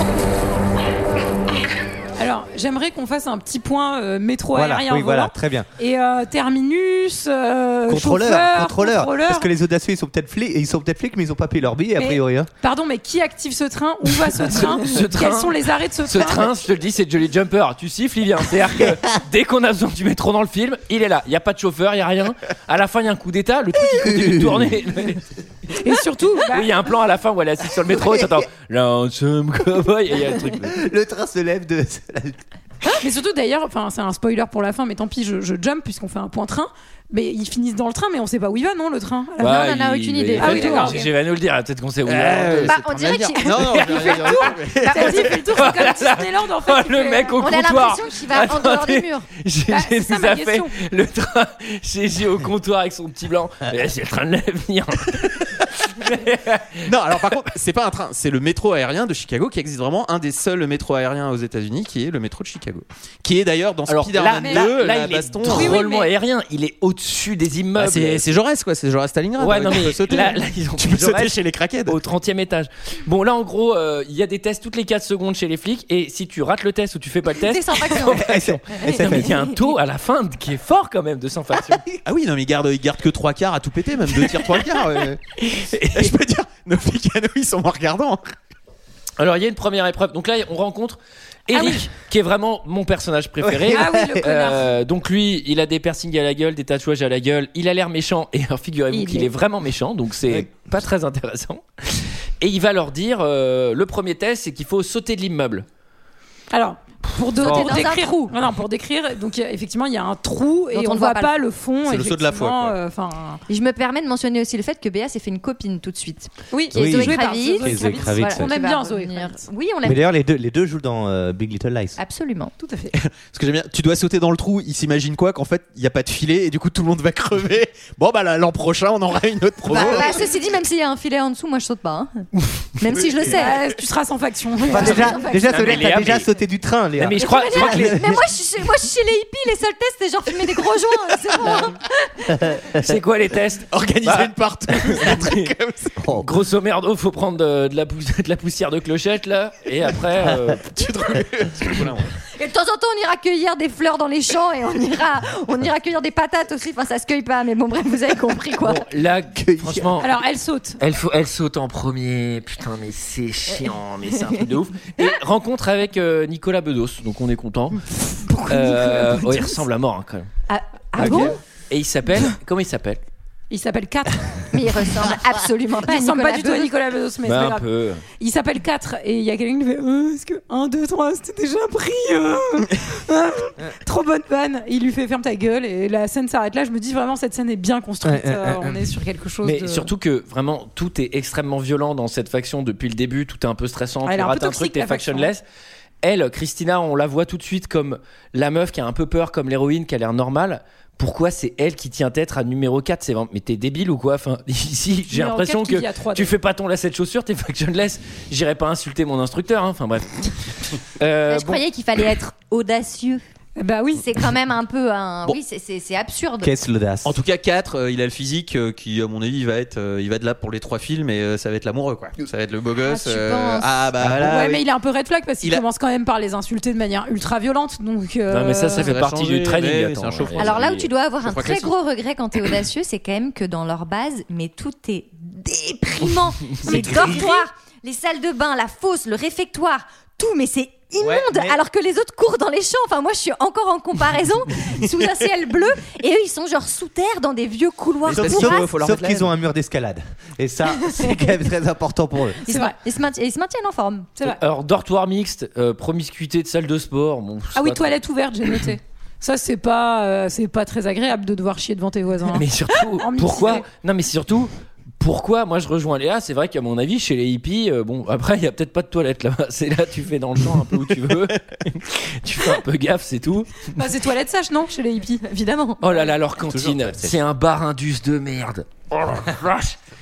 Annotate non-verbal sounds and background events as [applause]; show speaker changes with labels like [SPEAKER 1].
[SPEAKER 1] Alors, j'aimerais qu'on fasse un petit point euh, métro
[SPEAKER 2] Voilà,
[SPEAKER 1] aérien
[SPEAKER 2] oui,
[SPEAKER 1] volant.
[SPEAKER 2] voilà, très bien.
[SPEAKER 1] Et euh, terminus, euh,
[SPEAKER 2] Contrôleur,
[SPEAKER 1] chauffeur,
[SPEAKER 2] contrôleur,
[SPEAKER 1] contrôleur.
[SPEAKER 2] Parce que les audacieux, ils sont peut-être flics, ils sont peut-être flics, mais ils ont pas payé leur billet a
[SPEAKER 1] Mais-
[SPEAKER 2] priori. hein.
[SPEAKER 1] Pardon, mais qui active ce train Où va ce train
[SPEAKER 3] Ce train-
[SPEAKER 1] Quels sont les arrêts de ce,
[SPEAKER 3] Ce train, je te le dis, c'est Jolly Jumper. Tu siffles, il vient. C'est-à-dire
[SPEAKER 4] [laughs]
[SPEAKER 3] que dès qu'on a besoin du métro dans le film, il est là. Il n'y a pas de chauffeur, il n'y a rien. À la fin, il y a un coup d'état, le truc il continue de
[SPEAKER 4] [laughs]
[SPEAKER 3] tourner.
[SPEAKER 1] Et surtout, bah,
[SPEAKER 3] Oui, il y a un plan à la fin où elle est assise sur le métro. T'entends, l'ensemble cowboy. Et il y a le truc.
[SPEAKER 2] Le train se lève de.
[SPEAKER 1] Mais surtout d'ailleurs, enfin c'est un spoiler pour la fin, mais tant pis, je, je jump puisqu'on fait un point train. Mais ils finissent dans le train, mais on sait pas où il va, non, le train À la
[SPEAKER 3] Bah,
[SPEAKER 1] fin,
[SPEAKER 3] il- il-
[SPEAKER 1] Ah oui, d'accord.
[SPEAKER 3] J'ai- J'ai va nous le dire, hein, peut-être qu'on sait où. il
[SPEAKER 4] Ah
[SPEAKER 5] Euh,
[SPEAKER 3] est.
[SPEAKER 5] Bah, on dirait qu'il-
[SPEAKER 3] [laughs]
[SPEAKER 5] Non, non,
[SPEAKER 3] Il fait le tour.
[SPEAKER 1] T'as dit, fais le tour, c'est comme Disneyland en
[SPEAKER 3] [laughs]
[SPEAKER 1] fait.
[SPEAKER 3] Oh, le mec au
[SPEAKER 4] On a
[SPEAKER 3] comptoir.
[SPEAKER 4] l'impression qu'il va en dehors des
[SPEAKER 3] Attendez,
[SPEAKER 4] murs.
[SPEAKER 3] Gégé
[SPEAKER 4] Bah, c'est ça,
[SPEAKER 3] nous
[SPEAKER 4] ma
[SPEAKER 3] a fait
[SPEAKER 4] question.
[SPEAKER 3] le train. Gégé au comptoir avec son petit blanc. Eh, C'est le train de l'avenir.
[SPEAKER 5] Non, alors par contre, c'est pas un train, c'est le métro aérien de Chicago qui existe vraiment, un des seuls métros aériens aux États-Unis qui est le métro de Chicago. Qui est d'ailleurs dans
[SPEAKER 3] Alors là,
[SPEAKER 5] Spider-Man 2,
[SPEAKER 3] là, là,
[SPEAKER 5] euh, la
[SPEAKER 3] il
[SPEAKER 5] baston.
[SPEAKER 3] est drôlement aérien. Il est au-dessus des immeubles.
[SPEAKER 5] Bah, c'est c'est Jaurès quoi, c'est Jaurès Stalingrad.
[SPEAKER 3] Ouais,
[SPEAKER 5] hein,
[SPEAKER 3] non,
[SPEAKER 5] tu
[SPEAKER 3] mais
[SPEAKER 5] peux sauter.
[SPEAKER 3] là- là, ils ont
[SPEAKER 5] tu
[SPEAKER 3] pris
[SPEAKER 5] peux sauter
[SPEAKER 3] Jaurès
[SPEAKER 5] chez les craquettes.
[SPEAKER 3] Au 30e étage. Bon, là, en gros, euh, il y a des tests toutes les 4 secondes chez les flics. Et si tu rates le test ou tu fais pas le test.
[SPEAKER 1] [laughs]
[SPEAKER 4] C'est sans faction.
[SPEAKER 3] sans faction.
[SPEAKER 5] Et c'est
[SPEAKER 3] Non, mais
[SPEAKER 5] fait.
[SPEAKER 3] Il y a un taux à la fin qui est fort quand même de sans faction.
[SPEAKER 5] Ah oui, non, mais il garde, il garde que trois quarts à tout péter, même deux tirs trois quarts. ouais. Et je peux dire, nos Picano, ils sont moins regardants.
[SPEAKER 3] Alors, il y a une première épreuve. Donc là, on rencontre Eric, qui est vraiment mon personnage préféré. euh,
[SPEAKER 1] Ah oui, le connard.
[SPEAKER 3] donc lui, il a des piercings à la gueule, des tatouages à la gueule. Il a l'air méchant. Et alors, figurez-vous
[SPEAKER 1] Il
[SPEAKER 3] qu'il
[SPEAKER 1] est.
[SPEAKER 3] est vraiment méchant. Donc c'est pas très intéressant. Et il va leur dire euh, le premier test, c'est qu'il faut sauter de l'immeuble.
[SPEAKER 1] Alors, pour, de-
[SPEAKER 3] Oh.
[SPEAKER 1] pour
[SPEAKER 3] Dans un
[SPEAKER 1] décrire Non, non, pour décrire, donc euh, effectivement, il y a un trou et
[SPEAKER 4] Dont
[SPEAKER 1] on, ne voit pas, le fond.
[SPEAKER 5] C'est le saut de la foi,
[SPEAKER 1] effectivement,
[SPEAKER 5] quoi.
[SPEAKER 1] euh, Enfin.
[SPEAKER 4] Et je me permets de mentionner aussi le fait que Béa s'est fait une copine tout de suite.
[SPEAKER 1] Oui,
[SPEAKER 4] qui est
[SPEAKER 2] Oui.
[SPEAKER 4] Zoé
[SPEAKER 2] Jouée par
[SPEAKER 4] Kravitz.
[SPEAKER 2] Zoé Zoé Kravitz, Kravitz,
[SPEAKER 4] On
[SPEAKER 2] ouais.
[SPEAKER 4] aime
[SPEAKER 1] Qui
[SPEAKER 4] bien
[SPEAKER 1] va
[SPEAKER 4] Zoé
[SPEAKER 1] revenir.
[SPEAKER 4] Kravitz. Oui, on
[SPEAKER 2] Mais
[SPEAKER 4] l'aime.
[SPEAKER 2] d'ailleurs, les deux, les deux jouent dans euh, Big Little Lies.
[SPEAKER 4] Absolument.
[SPEAKER 1] Tout à fait.
[SPEAKER 5] Ce que j'aime bien, tu dois sauter dans le trou, ils s'imaginent quoi Qu'en fait, il n'y a pas de filet et du coup, tout le monde va crever. Bon, bah là, l'an prochain, on aura une autre promo.
[SPEAKER 4] Bah, bah, ceci dit, même s'il y a un filet en dessous, moi je saute pas. hein. Même si je le sais.
[SPEAKER 1] Ouais, tu seras sans faction.
[SPEAKER 2] Enfin, déjà, déjà,
[SPEAKER 3] Non,
[SPEAKER 2] Solène,
[SPEAKER 3] mais Léa,
[SPEAKER 2] t'as déjà
[SPEAKER 3] mais-
[SPEAKER 2] sauté du train, Léa.
[SPEAKER 1] Ah.
[SPEAKER 3] Non, mais je crois, je crois que les-
[SPEAKER 4] Mais moi je, suis, moi je suis chez les hippies, les seuls tests c'est genre fumer des gros joints, [laughs] c'est bon. hein.
[SPEAKER 3] C'est quoi les tests
[SPEAKER 5] Organiser
[SPEAKER 3] Bah, [laughs]
[SPEAKER 5] une partie.
[SPEAKER 2] Oh.
[SPEAKER 3] Grosso merdo, faut prendre de, de la, pou- [laughs] de la poussière de clochette là, et après.
[SPEAKER 1] [laughs]
[SPEAKER 3] euh,
[SPEAKER 4] Et de temps en temps on ira cueillir des fleurs dans les champs et on ira, on ira cueillir des patates aussi, enfin ça se cueille pas, mais bon bref, vous avez compris quoi.
[SPEAKER 3] bon, là, franchement.
[SPEAKER 1] Alors, elle
[SPEAKER 4] [laughs]
[SPEAKER 1] saute.
[SPEAKER 3] Elle, faut, elle saute en premier, putain, mais c'est chiant, mais c'est un truc de ouf. Et rencontre avec euh, Nicolas Bedos, donc on est
[SPEAKER 1] [laughs]
[SPEAKER 3] content. Euh, oh, il ressemble à mort hein, quand même.
[SPEAKER 4] Ah, ah bon
[SPEAKER 3] Et il s'appelle,
[SPEAKER 1] [laughs]
[SPEAKER 3] comment il s'appelle
[SPEAKER 1] Il s'appelle 4.
[SPEAKER 4] Mais il [laughs] ressemble absolument pas
[SPEAKER 1] Il
[SPEAKER 4] à
[SPEAKER 1] ressemble
[SPEAKER 4] Nicolas
[SPEAKER 1] pas du tout à
[SPEAKER 4] Bedos.
[SPEAKER 1] Nicolas Bedos, mais
[SPEAKER 3] Bah, Un
[SPEAKER 1] c'est pas grave.
[SPEAKER 3] peu.
[SPEAKER 1] Il s'appelle 4 et il y a quelqu'un qui fait Euh, Est-ce que 1, 2, 3, c'était déjà pris
[SPEAKER 3] [laughs]
[SPEAKER 1] euh, euh, Trop bonne vanne. Il lui fait ferme ta gueule et la scène s'arrête là. Je me dis vraiment, cette scène est bien construite.
[SPEAKER 3] Ouais, ouais,
[SPEAKER 1] Euh,
[SPEAKER 3] ouais,
[SPEAKER 1] on
[SPEAKER 3] ouais.
[SPEAKER 1] est sur quelque chose.
[SPEAKER 3] Mais
[SPEAKER 1] de-
[SPEAKER 3] surtout que vraiment tout est extrêmement violent dans cette faction depuis le début, tout est un peu stressant,
[SPEAKER 1] Elle est
[SPEAKER 3] tu
[SPEAKER 1] un peu
[SPEAKER 3] rates un
[SPEAKER 1] toxique,
[SPEAKER 3] truc, t'es
[SPEAKER 1] la faction.
[SPEAKER 3] factionless. Elle, Christina, on la voit tout de suite comme la meuf qui a un peu peur, comme l'héroïne qui a l'air normale. Pourquoi c'est elle qui tient tête à numéro 4 C'est vraiment- mais t'es débile ou quoi Enfin, [laughs] ici, j'ai
[SPEAKER 1] Numéro
[SPEAKER 3] l'impression
[SPEAKER 1] 4 qui
[SPEAKER 3] que
[SPEAKER 1] dit à trois,
[SPEAKER 3] tu
[SPEAKER 1] donc.
[SPEAKER 3] fais pas ton lacet de chaussures, t'es factionless. J'irai pas insulter mon instructeur, hein. enfin
[SPEAKER 1] [laughs]
[SPEAKER 3] bref. Euh,
[SPEAKER 4] Mais Je
[SPEAKER 3] bon.
[SPEAKER 4] croyais qu'il fallait être audacieux.
[SPEAKER 1] Bah oui.
[SPEAKER 4] C'est quand même un peu un.
[SPEAKER 5] Bon.
[SPEAKER 4] Oui, c'est- c'est c'est absurde.
[SPEAKER 2] Qu'est-ce l'audace
[SPEAKER 5] En tout cas, 4, il a le physique euh, qui, à mon avis, il va être, euh, il va être là pour les trois films et euh, ça va être l'amoureux, quoi. Ça va être le beau gosse.
[SPEAKER 4] tu
[SPEAKER 5] euh,
[SPEAKER 4] penses
[SPEAKER 5] ah bah voilà.
[SPEAKER 1] ouais,
[SPEAKER 5] oui.
[SPEAKER 1] mais il est un peu red flag parce qu'il
[SPEAKER 5] Il a-
[SPEAKER 1] commence quand même par les insulter de manière ultra violente. Donc, euh,
[SPEAKER 3] Non, mais ça, ça fait
[SPEAKER 5] va
[SPEAKER 3] partie
[SPEAKER 5] changer,
[SPEAKER 3] du training.
[SPEAKER 5] mais
[SPEAKER 3] attends.
[SPEAKER 5] c'est un chauffeur.
[SPEAKER 4] Alors là où tu dois avoir
[SPEAKER 3] Je
[SPEAKER 4] un
[SPEAKER 3] crois
[SPEAKER 4] très
[SPEAKER 3] que la
[SPEAKER 4] gros
[SPEAKER 3] [coughs]
[SPEAKER 4] regret quand t'es audacieux, c'est quand même que dans leur base, mais tout est
[SPEAKER 3] [laughs]
[SPEAKER 4] déprimant. les dortoirs, les salles de bain, la fosse, le réfectoire, tout, mais c'est immonde alors que les autres courent dans les champs. Enfin, moi, je suis encore
[SPEAKER 3] [laughs]
[SPEAKER 4] en comparaison sous un ciel bleu et eux, ils sont genre sous terre dans des vieux couloirs.
[SPEAKER 2] Sauf,
[SPEAKER 4] bourrasques.
[SPEAKER 2] sauf- sauf qu'ils ont un mur d'escalade. Et ça, c'est quand même très important pour eux.
[SPEAKER 4] Ils se, ils se mainti- ils se maintiennent en forme. C'est vrai.
[SPEAKER 3] Euh, Alors, dortoir mixte, euh, promiscuité de salle de sport. Bon,
[SPEAKER 1] Ah oui,
[SPEAKER 3] soit-
[SPEAKER 1] toilette ouverte, j'ai noté. Ça, c'est pas, euh, c'est pas très agréable de devoir chier devant tes voisins.
[SPEAKER 3] [laughs]
[SPEAKER 1] hein.
[SPEAKER 3] Mais surtout,
[SPEAKER 1] En mixte.
[SPEAKER 3] pourquoi Non, mais surtout. Pourquoi Moi, je rejoins Léa. C'est vrai qu'à mon avis, chez les hippies, euh, bon, après, il y a peut-être pas de toilette là-bas. [laughs] C'est là, tu fais dans le champ un peu où tu [laughs] veux. tu fais un peu gaffe, c'est tout.
[SPEAKER 1] Bah, c'est toilette sèche, non Chez les hippies, évidemment.
[SPEAKER 3] Oh là là, leur cantine, c'est un bar indus de merde. Oh la vache.